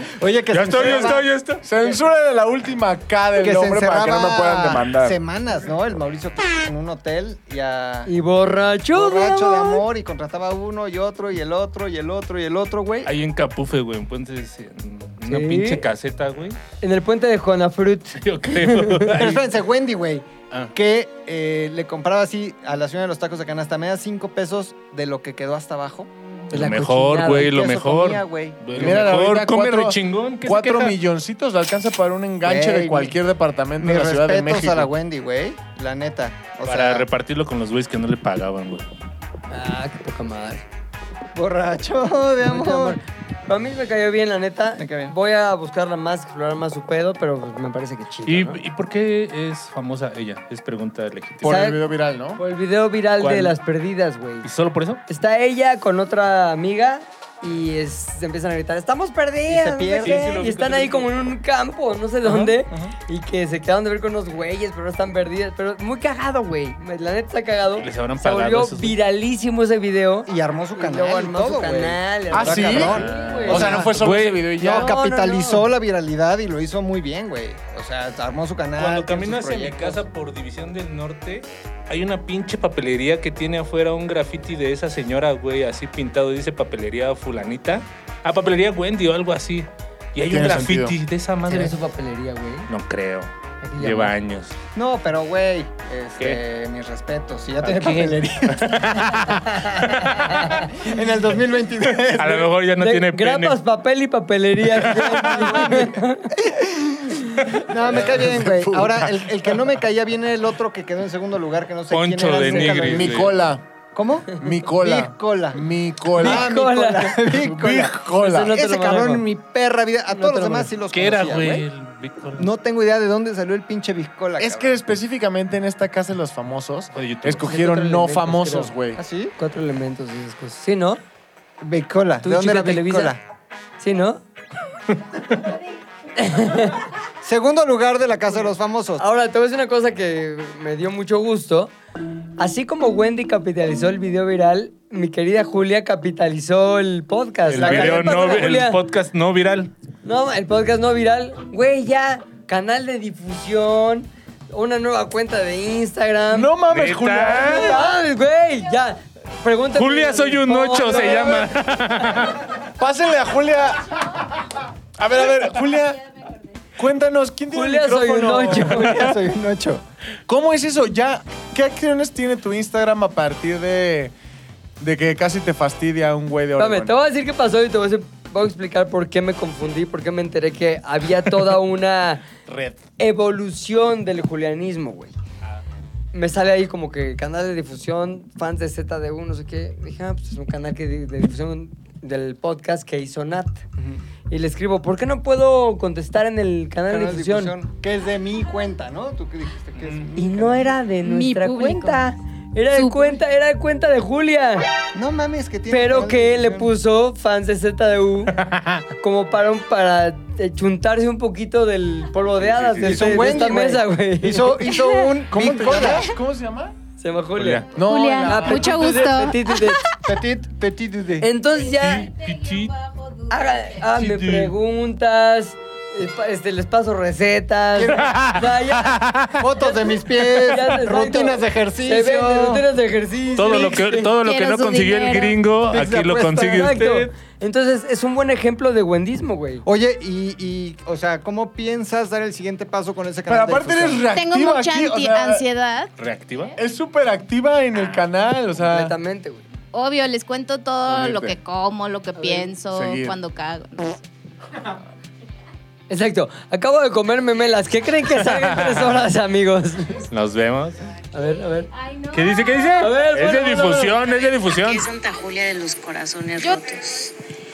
Oye, que Yo se estoy, yo encerraba- estoy, yo estoy. Censura de la última K del que se nombre para que no me encerraba puedan demandar. Semanas, ¿no? El Mauricio en un hotel y a. Y borracho, borracho de amor. amor y contrataba uno y otro y el otro y el otro y el otro, güey. Ahí en Capufe, güey. Entonces, en una Sí. pinche caseta, güey. En el puente de Juanafrut. Yo creo. Pero Ahí. espérense, Wendy, güey. Ah. Que eh, le compraba así a la señora de los tacos de canasta, me da cinco pesos de lo que quedó hasta abajo. Pues Lo mejor, güey, lo Eso mejor. comía, güey. Lo Mira, la mejor, verdad, come cuatro- rechingón. ¿qué se Cuatro queja? milloncitos le alcanza para un enganche Güey, de cualquier departamento Mis de la Ciudad de respetos México. a la Wendy, güey. La neta. O Para sea, repartirlo con los güeyes que no le pagaban, güey. Ah, qué poca madre. borracho de amor. A mí me cayó bien, la neta. Me cayó bien. Voy a buscarla más, explorar más su pedo, pero pues, me parece que chido. ¿Y, ¿no? ¿Y por qué es famosa ella? Es pregunta legítima. Por ¿Sabe? el video viral, ¿no? Por el video viral ¿Cuál? de las perdidas, güey. ¿Y solo por eso? Está ella con otra amiga y es- se empiezan a gritar, estamos perdidas. Y se no sé pierden. qué". Sí, sí, lo y vi, están sí, lo ahí vi. como en un campo, no sé dónde. Y que se quedaron de ver con unos güeyes, pero están perdidas. Pero muy cagado, güey. La neta está cagado. Les habrán se pagado volvió esos güeyes. viralísimo ese video. Y armó su Y canal. luego y armó todo, su güey. canal. ¿Ah, sí? güey. O sea, no fue solo Güey, ese video y ya. No, No, capitalizó no, no. la viralidad y lo hizo muy bien, güey. O sea, armó su Ah, canal. Cuando tiene sus caminas en mi proyectos. casa por División del Norte, hay una pinche papelería que tiene afuera un graffiti de esa señora, güey, así pintado. Dice papelería fulanita. Ah, papelería Wendy o algo así. Y hay un Tiene graffiti sentido. de esa Tiene madre. su papelería, güey. No creo. Aquí ya Lleva va. años. No, pero güey, este, mis respetos. Si ya tiene qué? papelería. en el 2023. A lo mejor ya no De tiene pene. grapas, papel y papelería. No, me cae bien, güey. Ahora, el, el que no me caía bien era el otro que quedó en segundo lugar, que no sé Poncho quién era. de nunca lo Nigris. vi. Mi cola. ¿Cómo? Mi cola. Mi cola. Mi cola. Ah, mi cola. cola. Mi cola. Big cola. Eso no- te Ese lo cabrón, manejo. mi perra vida. A No todos te los lo demás manejo. sí los ¿Qué era, conocía, güey? el Bitcoin? No tengo idea de dónde salió el pinche bizcola. Es que específicamente en esta casa de los famosos O de YouTube. Otro escogieron no elemento, famosos, creo. güey. ¿Así? Cuatro elementos y esas cosas. Sí, ¿no? Bizcola. ¿Tú, ¿De dónde chica era Televisa? Bizcola? Sí, ¿no? Segundo lugar de la Casa de los Famosos. Ahora, te voy a decir una cosa que me dio mucho gusto. Así como Wendy capitalizó el video viral, mi querida Julia capitalizó el podcast. El, La cagué video para no, la vi- Julia. el podcast no viral. No, el podcast no viral. Güey, ya, canal de difusión, una nueva cuenta de Instagram. No mames, ¿Neta? No Julia. mames, güey, ya. Pregúntame. Julia soy un ocho, se llama. Pásenle a Julia. A ver, a ver, Julia. Cuéntanos, ¿quién tiene Julia el soy un micrófono? ocho. Ya soy un 8. ¿Cómo es eso? Ya, ¿qué acciones tiene tu Instagram a partir de, de que casi te fastidia un güey de Oregon? Espérame, te voy a decir qué pasó y te voy a, decir- voy a explicar por qué me confundí, por qué me enteré que había toda una Red. evolución del julianismo, güey. Me sale ahí como que canal de difusión, fans de ZDU, no sé qué. Dije, ah, pues es un canal que di- de difusión del podcast que hizo Nat. Y le escribo, ¿por qué no puedo contestar en el canal, de difusión? Que es de mi cuenta, ¿no? Tú que dijiste que es mi Y no canal. era de Mi nuestra público. cuenta. Era de Su- cuenta, era de cuenta de Julia. No mames, que tiene. Mm. Pero que le puso puso fans de ZDU como para, un- para eh, chuntarse un poquito del polvo de hadas sí, de, sí. Hizo de- un de Wendy, esta güey. mesa, güey. Hizo, hizo un. ¿Cómo, Big te Cola. llamas? ¿Cómo se llama? Se llama Julia. Julia. No, Julia, mucho gusto. Petit, petit, petit. Petit, petit, de. Entonces ya, Pichit. haga, me Sí, sí. preguntas, eh, pa- este, les paso recetas. O sea, ya- Fotos de mis pies, Ya se- rutinas de se ven de ejercicio. rutinas de ejercicio. Todo lo que, todo lo que Quiero no su consiguió el dinero. gringo, Pizza aquí lo puesta, consigue Exacto. usted. Entonces es un buen ejemplo de buendismo, güey. Oye, y, y, o sea, ¿cómo piensas dar el siguiente paso con ese Pero canal? de aparte eres difusión? reactiva Tengo mucha aquí, o anti- sea, ansiedad. ¿Reactiva? Es súper activa en el canal, o sea. Completamente, güey. Obvio, les cuento todo Obviamente. lo que como, lo que pienso, seguir. cuando cago. Exacto. Acabo de comerme melas. ¿Qué creen que salgan en tres horas, amigos? Nos vemos. A ver, a ver. ¿Qué dice? ¿Qué dice? ver, es bueno, de bueno, difusión, es de difusión. Aquí es Santa Julia de los corazones Yo- rotos.